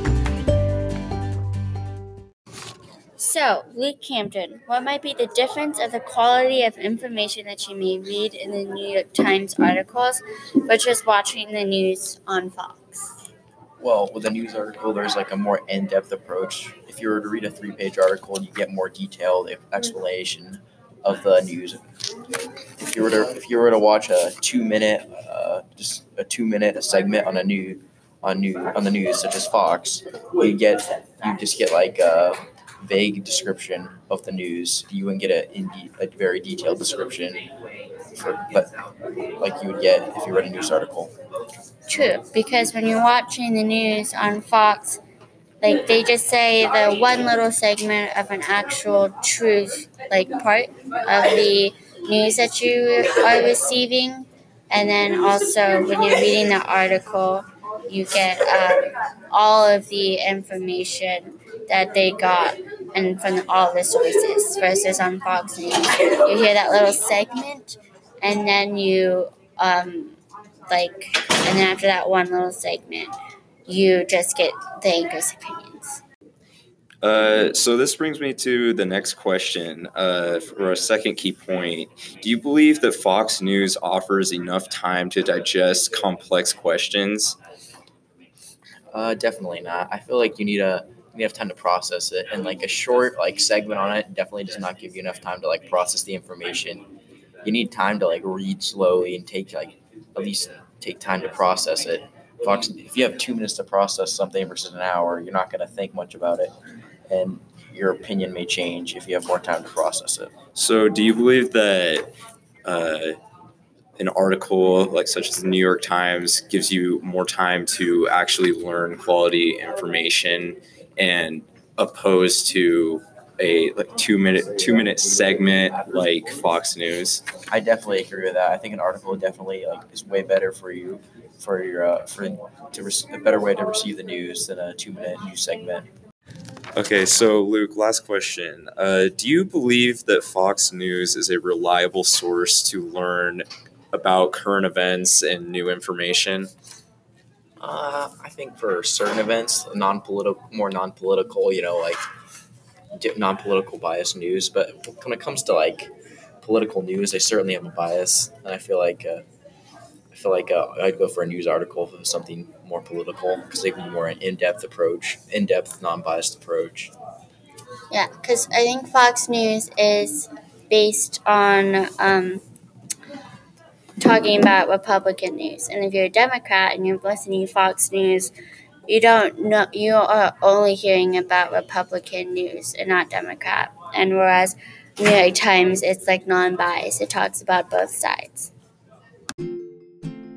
So, Luke Hampton, what might be the difference of the quality of information that you may read in the New York Times articles versus watching the news on Fox? Well, with a news article, there's like a more in-depth approach. If you were to read a three-page article, you get more detailed explanation of the news. If you were to if you were to watch a two-minute, uh, just a two-minute segment on a new on new on the news, such as Fox, you get you just get like. Uh, vague description of the news. You wouldn't get a, a very detailed description, for, but like you would get if you read a news article. True, because when you're watching the news on Fox, like they just say the one little segment of an actual truth, like part of the news that you are receiving, and then also when you're reading the article, you get um, all of the information that they got and from all the sources versus on Fox News. You hear that little segment, and then you um, like, and then after that one little segment, you just get the anchor's opinions. Uh, so this brings me to the next question uh, for a second key point. Do you believe that Fox News offers enough time to digest complex questions? Uh, definitely not. I feel like you need a you have time to process it and like a short like segment on it definitely does not give you enough time to like process the information. You need time to like read slowly and take like at least take time to process it. Fox if you have two minutes to process something versus an hour you're not going to think much about it and your opinion may change if you have more time to process it. So do you believe that uh, an article like such as the New York Times gives you more time to actually learn quality information and opposed to a like two minute two minute segment like Fox News. I definitely agree with that. I think an article definitely like is way better for you for your uh, for to re- a better way to receive the news than a two minute news segment. Okay, so Luke, last question. Uh, do you believe that Fox News is a reliable source to learn about current events and new information? Uh, I think for certain events, non-political, more non-political, you know, like non-political bias news. But when it comes to like political news, I certainly have a bias, and I feel like uh, I feel like uh, I'd go for a news article for something more political because they can be more an in-depth approach, in-depth, non-biased approach. Yeah, because I think Fox News is based on. Um, talking about Republican news. And if you're a Democrat and you're listening to Fox News, you don't know you are only hearing about Republican news and not Democrat. And whereas New York Times, it's like non-biased. It talks about both sides.